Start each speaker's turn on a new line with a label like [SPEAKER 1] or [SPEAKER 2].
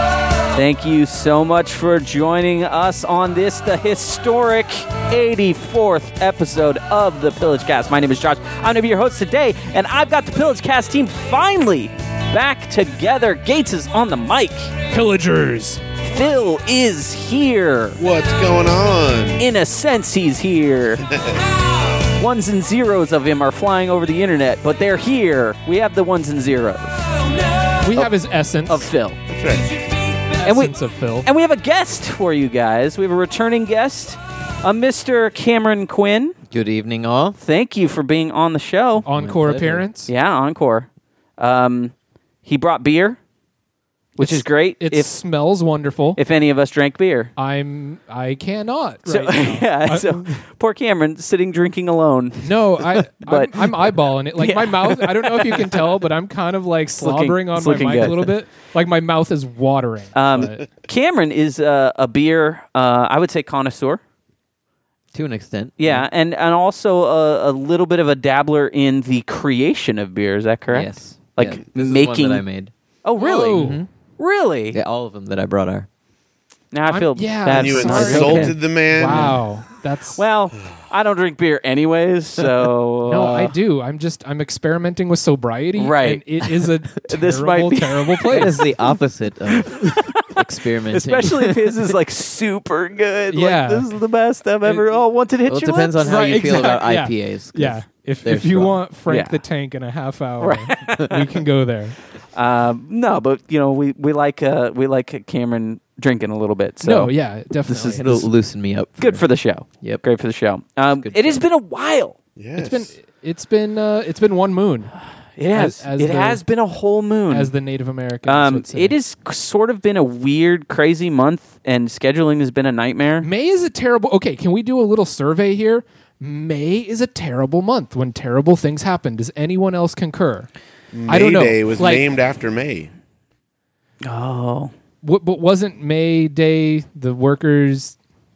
[SPEAKER 1] Thank you so much for joining us on this, the historic 84th episode of the Pillage Cast. My name is Josh. I'm going to be your host today, and I've got the Pillage Cast team finally back together. Gates is on the mic.
[SPEAKER 2] Pillagers.
[SPEAKER 1] Phil is here.
[SPEAKER 3] What's going on?
[SPEAKER 1] In a sense, he's here. ones and zeros of him are flying over the internet, but they're here. We have the ones and zeros
[SPEAKER 2] We have his essence.
[SPEAKER 1] of Phil.
[SPEAKER 3] That's right.
[SPEAKER 1] And we,
[SPEAKER 2] essence of Phil.
[SPEAKER 1] and we have a guest for you guys. We have a returning guest, a Mr. Cameron Quinn.
[SPEAKER 4] Good evening, all.
[SPEAKER 1] Thank you for being on the show.
[SPEAKER 2] Encore
[SPEAKER 4] pleasure.
[SPEAKER 2] appearance.
[SPEAKER 1] Yeah, encore. Um, he brought beer, which is great.
[SPEAKER 2] It
[SPEAKER 1] if
[SPEAKER 2] smells wonderful.
[SPEAKER 1] if any of us drank beer,
[SPEAKER 2] I'm. I cannot.
[SPEAKER 1] so
[SPEAKER 2] right now.
[SPEAKER 1] yeah.
[SPEAKER 2] I-
[SPEAKER 1] so poor Cameron sitting drinking alone.
[SPEAKER 2] no, I.
[SPEAKER 1] But-
[SPEAKER 2] I'm, I'm eyeballing it. Like my
[SPEAKER 1] Yeah.
[SPEAKER 2] mouth. I don't know if you can tell, but I'm kind of like
[SPEAKER 1] looking-
[SPEAKER 2] slobbering
[SPEAKER 1] it's
[SPEAKER 2] on my
[SPEAKER 1] looking
[SPEAKER 2] mic
[SPEAKER 1] good.
[SPEAKER 2] a little bit. Like my mouth is watering.
[SPEAKER 1] Um,
[SPEAKER 2] but-
[SPEAKER 1] Cameron is uh, a beer, uh, I would say connoisseur.
[SPEAKER 4] To an extent.
[SPEAKER 1] Yeah,
[SPEAKER 2] Mm-hmm.
[SPEAKER 1] and and also a, a little bit of a dabbler in the creation of beer. Is that correct?
[SPEAKER 4] Yes. Mm-hmm.
[SPEAKER 1] Like
[SPEAKER 4] Yeah. This is the one
[SPEAKER 1] making.
[SPEAKER 4] that I made.
[SPEAKER 1] Oh, really?
[SPEAKER 2] Whoa.
[SPEAKER 1] Really?
[SPEAKER 4] Yeah, all of them that I brought are.
[SPEAKER 1] Now I
[SPEAKER 2] I'm-
[SPEAKER 1] feel
[SPEAKER 2] yeah,
[SPEAKER 1] bad.
[SPEAKER 2] I'm
[SPEAKER 3] You
[SPEAKER 1] for-
[SPEAKER 2] sorry.
[SPEAKER 1] It's
[SPEAKER 3] insulted
[SPEAKER 1] okay.
[SPEAKER 3] the man.
[SPEAKER 2] Wow. That's.
[SPEAKER 1] Well, I don't drink beer anyways, so
[SPEAKER 2] No,
[SPEAKER 1] uh,
[SPEAKER 2] I do. I'm just. I'm experimenting with sobriety.
[SPEAKER 1] Right.
[SPEAKER 2] And it is a
[SPEAKER 1] This might
[SPEAKER 2] terrible,
[SPEAKER 1] be-
[SPEAKER 2] terrible
[SPEAKER 4] It
[SPEAKER 2] place.
[SPEAKER 4] is the opposite of experimenting.
[SPEAKER 1] Especially if his is like super good.
[SPEAKER 2] Yeah.
[SPEAKER 1] Like, this is the best I've ever.
[SPEAKER 2] It-
[SPEAKER 1] oh, once it hits
[SPEAKER 4] well, it
[SPEAKER 1] your
[SPEAKER 4] depends on
[SPEAKER 1] lips.
[SPEAKER 4] how
[SPEAKER 2] Right,
[SPEAKER 4] you feel about
[SPEAKER 2] exact- yeah.
[SPEAKER 4] IPAs. 'cause
[SPEAKER 2] Yeah. If,
[SPEAKER 4] they're
[SPEAKER 2] if you
[SPEAKER 4] strong.
[SPEAKER 2] want Frank
[SPEAKER 1] Yeah.
[SPEAKER 2] the Tank in a half hour, we can go there.
[SPEAKER 1] Um, no, but you know we we like uh, we like Cameron drinking a little bit. So
[SPEAKER 2] no, yeah, definitely.
[SPEAKER 1] this is-
[SPEAKER 4] it'll loosen me up.
[SPEAKER 1] good for the show.
[SPEAKER 4] Yep.
[SPEAKER 1] Great for the show. Um,
[SPEAKER 4] good
[SPEAKER 1] it has
[SPEAKER 4] show.
[SPEAKER 1] been a while.
[SPEAKER 3] Yes.
[SPEAKER 2] It's been it's been uh, it's been one moon
[SPEAKER 1] It has.
[SPEAKER 2] as
[SPEAKER 1] it
[SPEAKER 2] the-
[SPEAKER 1] has been a whole moon.
[SPEAKER 2] as the Native Americans
[SPEAKER 1] um,
[SPEAKER 2] would say.
[SPEAKER 1] it has k- sort of been a weird, crazy month, and scheduling has been a nightmare.
[SPEAKER 2] May is a terrible. Okay, can we do a little survey here? May is a terrible month when terrible things happen. Does anyone else concur? I don't know.
[SPEAKER 3] Day was
[SPEAKER 2] like,
[SPEAKER 3] named after May.
[SPEAKER 1] Oh,
[SPEAKER 2] w- but wasn't May Day the workers'